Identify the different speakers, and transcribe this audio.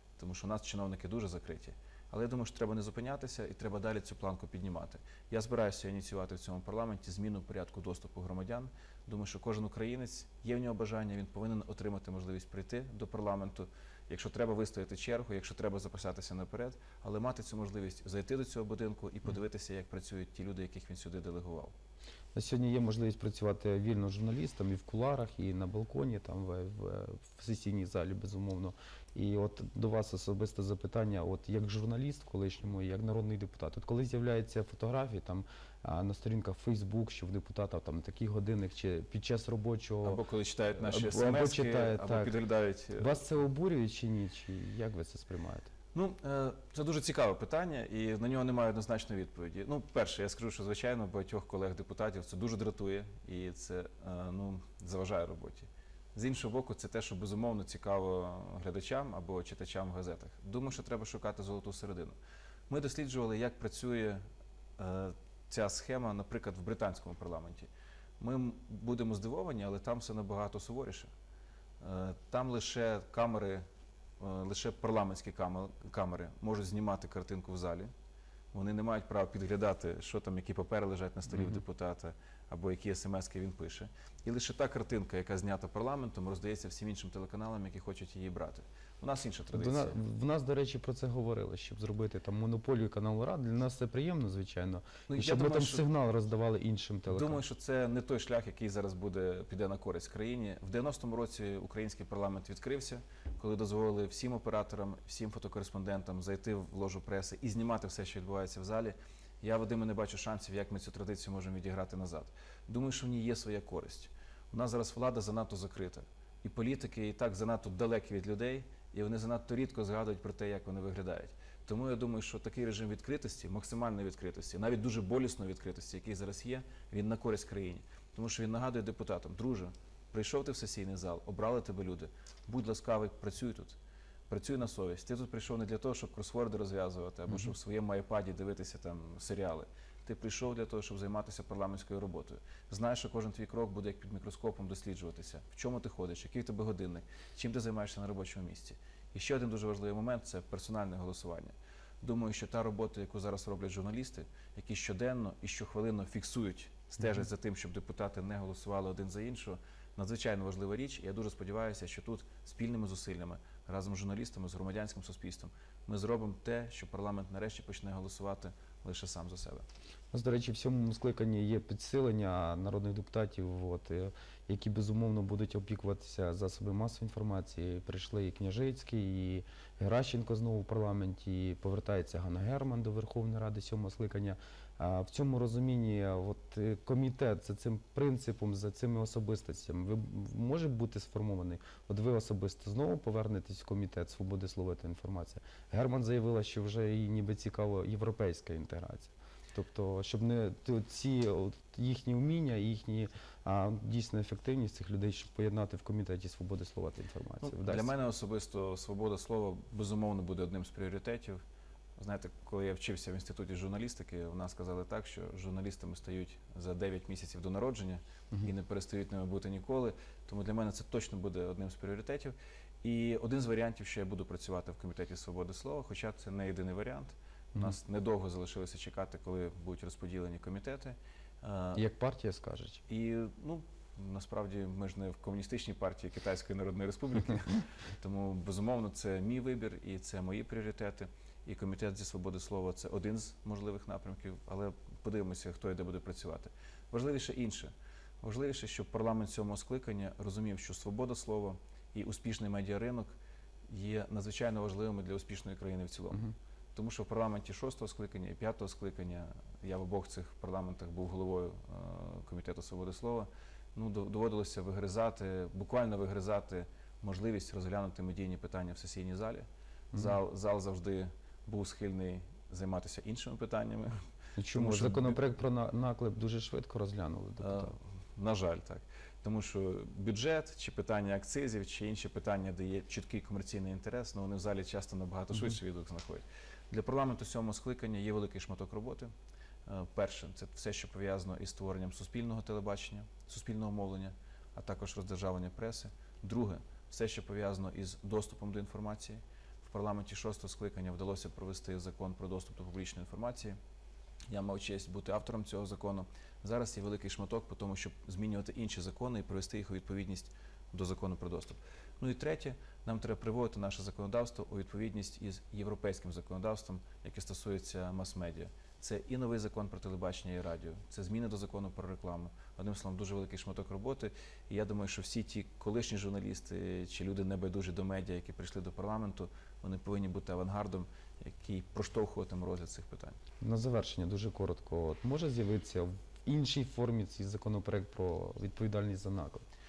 Speaker 1: тому що у нас чиновники дуже закриті. Але я думаю, що треба не зупинятися і треба далі цю планку піднімати. Я збираюся ініціювати в цьому парламенті зміну порядку доступу громадян. Думаю, що кожен українець є в нього бажання, він повинен отримати можливість прийти до парламенту. Якщо треба вистояти чергу, якщо треба записатися наперед, але мати цю можливість зайти до цього будинку і подивитися, як працюють ті люди, яких він сюди делегував.
Speaker 2: На сьогодні є можливість працювати вільно журналістам і в куларах, і на балконі, там в, в, в сесійній залі, безумовно. І от до вас особисте запитання, от як журналіст колишньому, як народний депутат. От коли з'являються фотографії там на сторінках Facebook, що в депутата там таких годинах чи під час робочого
Speaker 1: Або коли читають наші
Speaker 2: Або- або
Speaker 1: смс,
Speaker 2: читають,
Speaker 1: або
Speaker 2: так.
Speaker 1: підглядають. е,
Speaker 2: вас це обурює чи ні? Чи як ви це сприймаєте?
Speaker 1: Ну, е, це дуже цікаве питання, і на нього немає однозначної відповіді. Ну, перше, я скажу, що звичайно багатьох колег-депутатів це дуже дратує і це е, ну, заважає роботі. З іншого боку, це те, що безумовно цікаво глядачам або читачам в газетах. Думаю, що треба шукати золоту середину. Ми досліджували, як працює е, ця схема, наприклад, в британському парламенті. Ми будемо здивовані, але там все набагато суворіше. Там лише камери, лише парламентські камери, камери можуть знімати картинку в залі. Вони не мають права підглядати, що там, які папери лежать на столі в депутата. Або які смски він пише. І лише та картинка, яка знята парламентом, роздається всім іншим телеканалам, які хочуть її брати. У нас інша традиція.
Speaker 2: на- в нас, до речі, про це говорили, щоб зробити там монополію каналу Рад. Для нас це приємно, звичайно.
Speaker 1: Ну,
Speaker 2: і щоб ми там
Speaker 1: що-
Speaker 2: сигнал роздавали іншим телеканалам.
Speaker 1: Думаю, що це не той шлях, який зараз буде піде на користь країні. В 90-му році український парламент відкрився, коли дозволили всім операторам, всім фотокореспондентам зайти в ложу преси і знімати все, що відбувається в залі. Я Вадиме не бачу шансів, як ми цю традицію можемо відіграти назад. Думаю, що в ній є своя користь. У нас зараз влада занадто закрита, і політики і так занадто далекі від людей, і вони занадто рідко згадують про те, як вони виглядають. Тому я думаю, що такий режим відкритості, максимальної відкритості, навіть дуже болісної відкритості, який зараз є, він на користь країні. Тому що він нагадує депутатам, друже, прийшов ти в сесійний зал, обрали тебе люди. Будь ласкавий, працюй тут. Працюй на совість. Ти тут прийшов не для того, щоб кросворди розв'язувати, або щоб в своєму айпаді дивитися там серіали. Ти прийшов для того, щоб займатися парламентською роботою. Знаєш, що кожен твій крок буде як під мікроскопом досліджуватися. В чому ти ходиш, який в тебе годинник, чим ти займаєшся на робочому місці. І ще один дуже важливий момент це персональне голосування. Думаю, що та робота, яку зараз роблять журналісти, які щоденно і щохвилинно фіксують, стежать за тим, щоб депутати не голосували один за іншого, надзвичайно важлива річ. І я дуже сподіваюся, що тут спільними зусиллями разом з журналістами, з громадянським суспільством, ми зробимо те, що парламент нарешті почне голосувати лише сам за себе.
Speaker 2: Нас, до речі, в цьому скликанні є підсилення народних депутатів, от, е, які безумовно будуть опікуватися засоби масової інформації. Прийшли і Княжицький, і Геращенко знову в парламенті, повертається Ганна Герман до Верховної Ради сьомого скликання. В цьому розумінні от, е, комітет за цим принципом, за цими особистостями, ви може бути сформований? От ви особисто знову повернетесь в комітет свободи слова та інформації. Герман заявила, що вже їй ніби цікаво європейська інтеграція. Тобто, щоб не ці от, їхні вміння, їхні а, дійсно ефективність цих людей, щоб поєднати в комітеті свободи слова та інформації.
Speaker 1: Ну, для мене особисто свобода слова безумовно буде одним з пріоритетів. Знаєте, коли я вчився в інституті журналістики, у нас сказали так, що журналістами стають за 9 місяців до народження
Speaker 2: Мгм.
Speaker 1: і не перестають ними бути ніколи. Тому для мене це точно буде одним з пріоритетів. І один з варіантів, що я буду працювати в комітеті свободи слова, хоча це не єдиний варіант. У
Speaker 2: Мгм.
Speaker 1: нас недовго залишилося чекати, коли будуть розподілені комітети.
Speaker 2: Як партія скажуть.
Speaker 1: і ну насправді ми ж не в комуністичній партії Китайської Народної Республіки, тому безумовно це мій вибір і це мої пріоритети. І комітет зі свободи слова це один з можливих напрямків, але подивимося, хто і де буде працювати. Важливіше інше. Важливіше, щоб парламент цьому скликання розумів, що свобода слова і успішний медіаринок є надзвичайно важливими для успішної країни в цілому.
Speaker 2: Мгм.
Speaker 1: Тому що в парламенті шостого скликання і п'ятого скликання я в обох цих парламентах був головою е, комітету свободи слова. Ну доводилося вигризати, буквально вигризати можливість розглянути медійні питання в сесійній залі.
Speaker 2: Мгм.
Speaker 1: Зал, зал завжди був схильний займатися іншими питаннями.
Speaker 2: І Чому
Speaker 1: тому що
Speaker 2: законопроект про наклеп дуже швидко розглянули депутати?
Speaker 1: На жаль, так. Тому що бюджет чи питання акцизів, чи інші питання, де є чіткий комерційний інтерес, ну вони в залі часто набагато швидше відгук знаходять. Для парламенту сьомого скликання є великий шматок роботи. Е, Перше, це все, що пов'язано із створенням суспільного телебачення, суспільного мовлення, а також роздержавлення преси. Друге, все, що пов'язано із доступом до інформації. Парламенті шостого скликання вдалося провести закон про доступ до публічної інформації. Я мав честь бути автором цього закону. Зараз є великий шматок по тому, щоб змінювати інші закони і привести їх у відповідність до закону про доступ. Ну і третє, нам треба приводити наше законодавство у відповідність із європейським законодавством, яке стосується мас-медіа. Це і новий закон про телебачення і радіо, це зміни до закону про рекламу. Одним словом, дуже великий шматок роботи. І я думаю, що всі ті колишні журналісти чи люди небайдужі до медіа, які прийшли до парламенту, вони повинні бути авангардом, який проштовхуватиме розгляд цих питань.
Speaker 2: На завершення дуже коротко. От може з'явитися в іншій формі цей законопроект про відповідальність за наклеп?